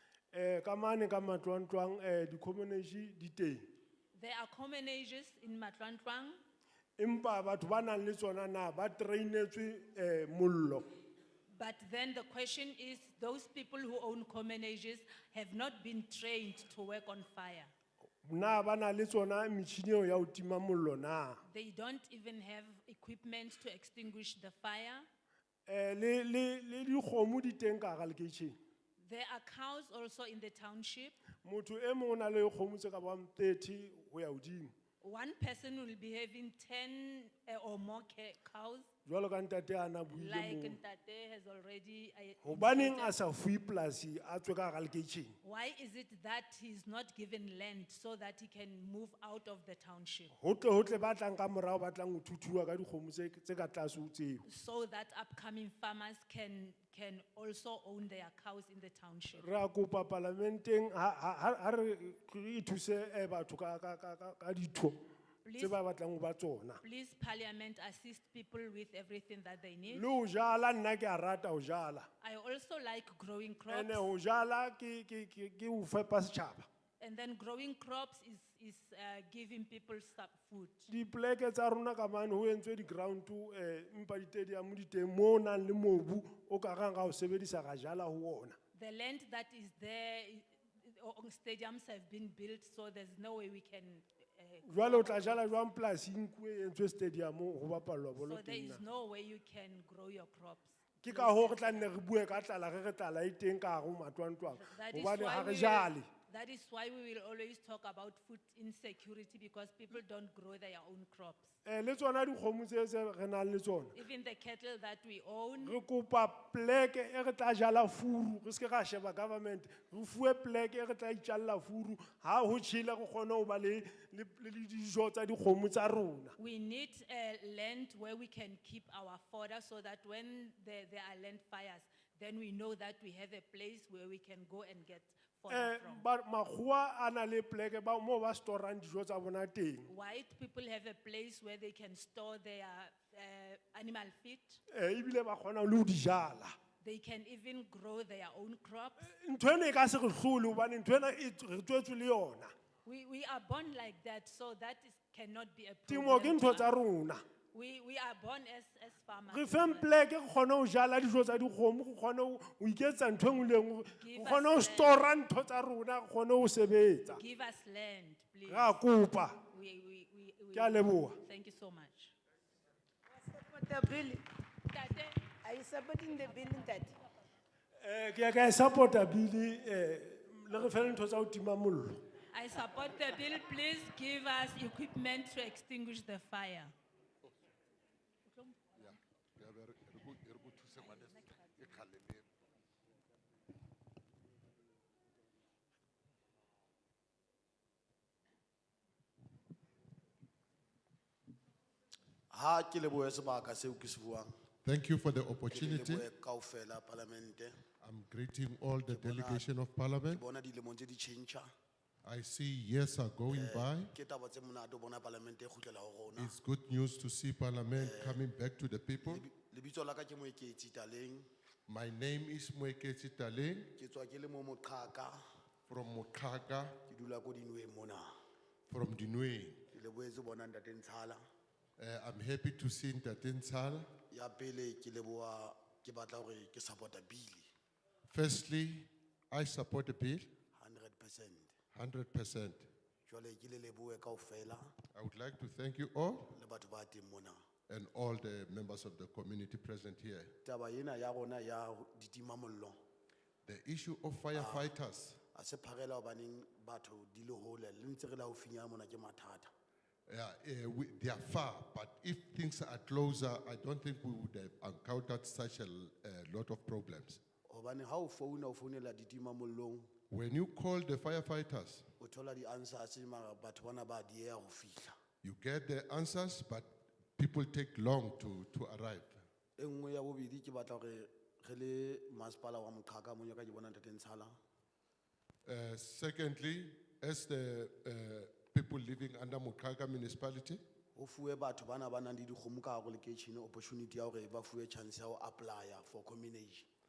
Eh, kamane kama tuan tuan, eh, di community di te. There are common ages in Matlantwang, Impa batho ba nang le tsona na, ba trainetswe eh, mollo. but then the question is those people who own common ages have not been trained to work on fire. Na ba na le tsona metjhini eo ya ho tima mollo na. They don't even have equipment to extinguish the fire. Eh, le, le, le dikgomo di teng ka hara lekeisheneng. There are cows also in the township. Motho e mong o na le dikgomo tse ka bang 30 ho ya hodimo. One person will be having 10 eh, or more ca- cows, Jwalo ka ntate ana buile like moo. Ntate has already. eh, Hobaneng indicated. a sa fuwe polasi a tswe ka hara lekeisheneng? Why is it that he's not given land so that he can move out of the township? Ho tle ho tle ba tlang ka morao ba tlang ho thuthuwa ka dikgomo tse tse ka tlase ho tseo. So that upcoming farmers can, can also own their cows in the township. re a kopa palamenteng ha- ha ha- ha re re thuse eh, batho ka ka ka ka ka ditho tse Please, ba batlang ho ba tsona please parliament assist people with everything that they need. le ho jala nna ke a rata ho jala I also like growing crops ande ho jala ke ke ke ke ho fepa setjhaba and then growing crops is, is uh, giving people some food. dipoleke tsa rona ka mane ho entswe di-ground eh, mpa ditediamo diteng moo o nang le mobu o ka rang ra o sebedisa ra jala ho ona The land that is there, i- i- o- o- stadiums have been built, so there's no way we can. uh, jwale o tla jala jwang polasing kuo e entswe stadiamo ho bapallwa So bolo there teng is na no way you can grow your crops. ke ka hoo re tla nne re bue ka tlala ge re tlala e teng ka gare ho matlwantlwang That is gobane why ga we re will- jale That is why we will always talk about food insecurity because people don't grow their own crops. um le tsona dikgomo tse tse re nang le tsona Even the cattle that we own, re kopa poleke e re tla jala furu re seke ra sheba government re fue poleke e re tla itjalela furu ga go tšhele re kgone go ba le le- le dijo tsa dikgomo tsa rona we need uh, land where we can keep our fodder so that when there, there are land fires, then we know that we have a place where we can go and get fodder from. um makgowa a na le poleke ba- moo ba storang dijo tsa bona teng White people have a place where they can store their uh, animal feed. um ebile ba kgona le go di jala They can even grow their own crops. ntho eno e ka se re tlhole gobane ntho ena e t- re tswetswe le yona We, we are born like that, so that is, cannot be a temo ke problem. ntho to tsa us. rona We, we are born as, as re farmers. feng poleke re kgone go jala dijo tsa dikgomo re kgone ho- ho iketsa ntho engwe le engwe re Give kgone us go land. stora ntho tsa rona re kgone go sebetsa Give us land, please. re a kopa We, we, we, we, ke a leboga Thank you so much. Support the bill. Ntate, Are you supporting the bill, Ntate? um ke ya ka e support-a bile um le re fele ntho tsa go tima mollo I support the bill. Please give us equipment to extinguish the fire. Ya, ya be re- re go- re go thuse ngwaneso, e kgale le- ha ke lebohe sebaka seo ke se buang Thank you for the Ke le opportunity. lebohe kaofela palamente I'm greeting all the delegation of parliament. bona dilemong tse di tšhentšha I see years are going by. ke taba tse monate ho bona palamente e kgutlela ho rona It's good news to see parliament coming back to the people. Lebi- lebitso la ka ke moeketsi taleng My name is Mweketi Taleng ke tswa ke le mo moqhaka from Mokaka, ke dula ko dinweng mona from Dinwe. ke leboetse bona ntate ntshala Uh, I'm happy to see Ntate Nsala. ya pele ke leboa ke batla hore ke supporta bile Firstly, I support the bill 100 percent 100%. jwale ke le leboe kaofela I would like to thank you all le batho ba teng mona and all the members of the community present here. taba ena ya rona ya ditimamollo The issue of firefighters. a se pharela obaneng batho di le hole le ntse re la ofinya mona ke mathata Yeah, eh, we, they are far, but if things are closer, I don't think we would have encountered such a l- a lot of problems. hobane ha o founa o founela ditima mollong When you call the firefighters, o thola di-answers mara batho bana ba dieya ho fihla you get the answers, but people take long to, to arrive. e nngwe ya bobedi ke batla hore re le masepala wa moqhaka mo nyaka ke bona ntate ntshala Uh, secondly, as the uh, people living under Mukaka municipality, ho fuwe batho bana ba nang le dikgomo ka hare ho lekeishene opportunity ya hore ba fuwe chance ya ho apply-a for combination